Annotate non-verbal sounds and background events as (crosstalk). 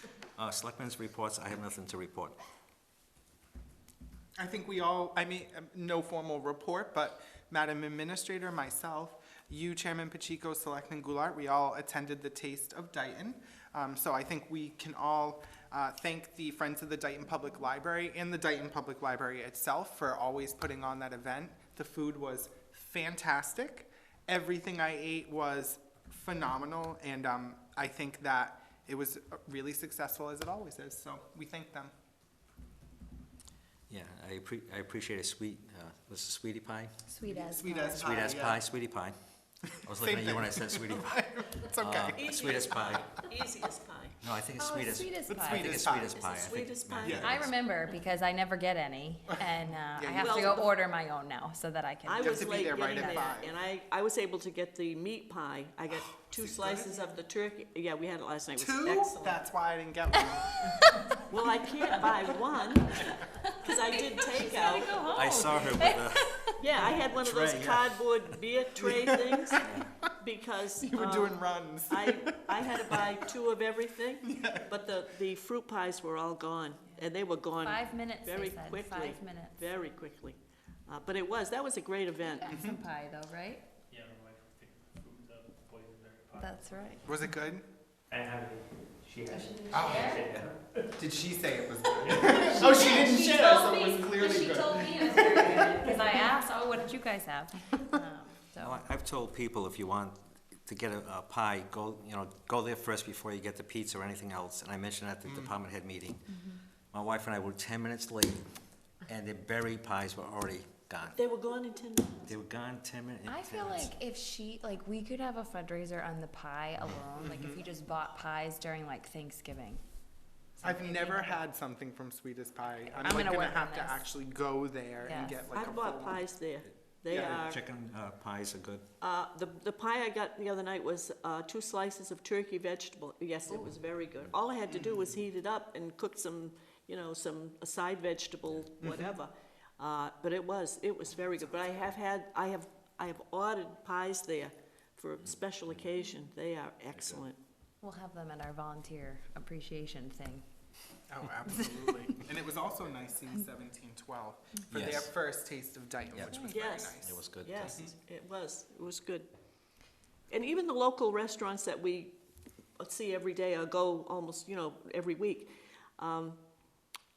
Uh, selectmen's reports, I have nothing to report. I think we all, I mean, um, no formal report, but Madam Administrator, myself, you, Chairman Pacheco, Selectman Goulart, we all attended the Taste of Dayton. Um, so I think we can all, uh, thank the Friends of the Dayton Public Library and the Dayton Public Library itself for always putting on that event. The food was fantastic. Everything I ate was phenomenal, and, um, I think that it was uh, really successful as it always is, so we thank them. Yeah, I appre- I appreciate a sweet, uh, was it sweetie pie? Sweet as Sweet pie. as pie. Sweet as yeah. pie, sweetie pie. I was looking Same at you when thing. I said (laughs) sweetie pie. It's okay. Uh, Sweet as pie. Easy as pie. No, I think it's Oh, sweet it's as. sweet as It's pie. I think it's Sweet as pie. sweet as Is it pie. I sweet think- as no, pie? think I it's- remember because I never get any, and uh, I have to Well- go order my own now so that I can. I have was to be late there right getting there, at five. Oh, and I, I was able to get the meat pie. I got two slices of the turkey, yeah, we had it last night, it was Two? excellent. That's why I didn't get one. Well, (laughs) I can't buy one, because I (laughs) did take out. Go home. I saw her with the, Yeah, I had one of those Tray, yeah. cardboard beer (laughs) tray things, because, You were um, doing runs. I, I had to buy two of (laughs) everything, but the, the fruit pies were all gone, and they were gone Five minutes. very they said. quickly. Five minutes. Very quickly. Uh, but it was, that was a great event. Some pie though, right? Yeah, my wife picked food up, boysenberry pie. That's right. Was it good? I have it. She has it. Oh, Yeah. did she say it was good? oh, she didn't She share, told so me- it was but clearly She good. told (laughs) me it was very good because I asked, "Oh, what did you guys have?" Um, No, Oh, so I- I've told people if you want to get a a pie, go, you know, go there first before you get the pizza or anything else. And I mentioned at the Mm. department head meeting, Mm-hmm. my wife and I were ten minutes late, and the berry pies were already gone. They were gone in ten minutes. They were gone ten minutes. I feel like if she like we could have a fundraiser on the pie alone. Like if you just bought pies during like Thanksgiving. I've never had something from Sweetest Pie. I'm, I'm like, gonna gonna, work on have to this. actually go there and Yes. get like I a bought full- pies there. They Yeah, are, Chicken uh, pies are good. uh, the, the pie I got the other night was, uh, two slices of turkey vegetable. Yes, it was very good. All I had to do was heat it up and cook some, you know, some side vegetable, whatever. Uh, but it was, it was very good. But I have had, I have, I have ordered pies there for a special occasion. They are excellent. We'll have them at our volunteer appreciation thing. (laughs) Oh, absolutely. and it was also nice seeing 1712 for their Yes. first taste of Dayton, Yeah. which was very Yes. nice. Mm-hmm. It was good. Yes, it was, it was good. And even the local restaurants that we see every day or go almost, you know, every week. Mm-hmm. um,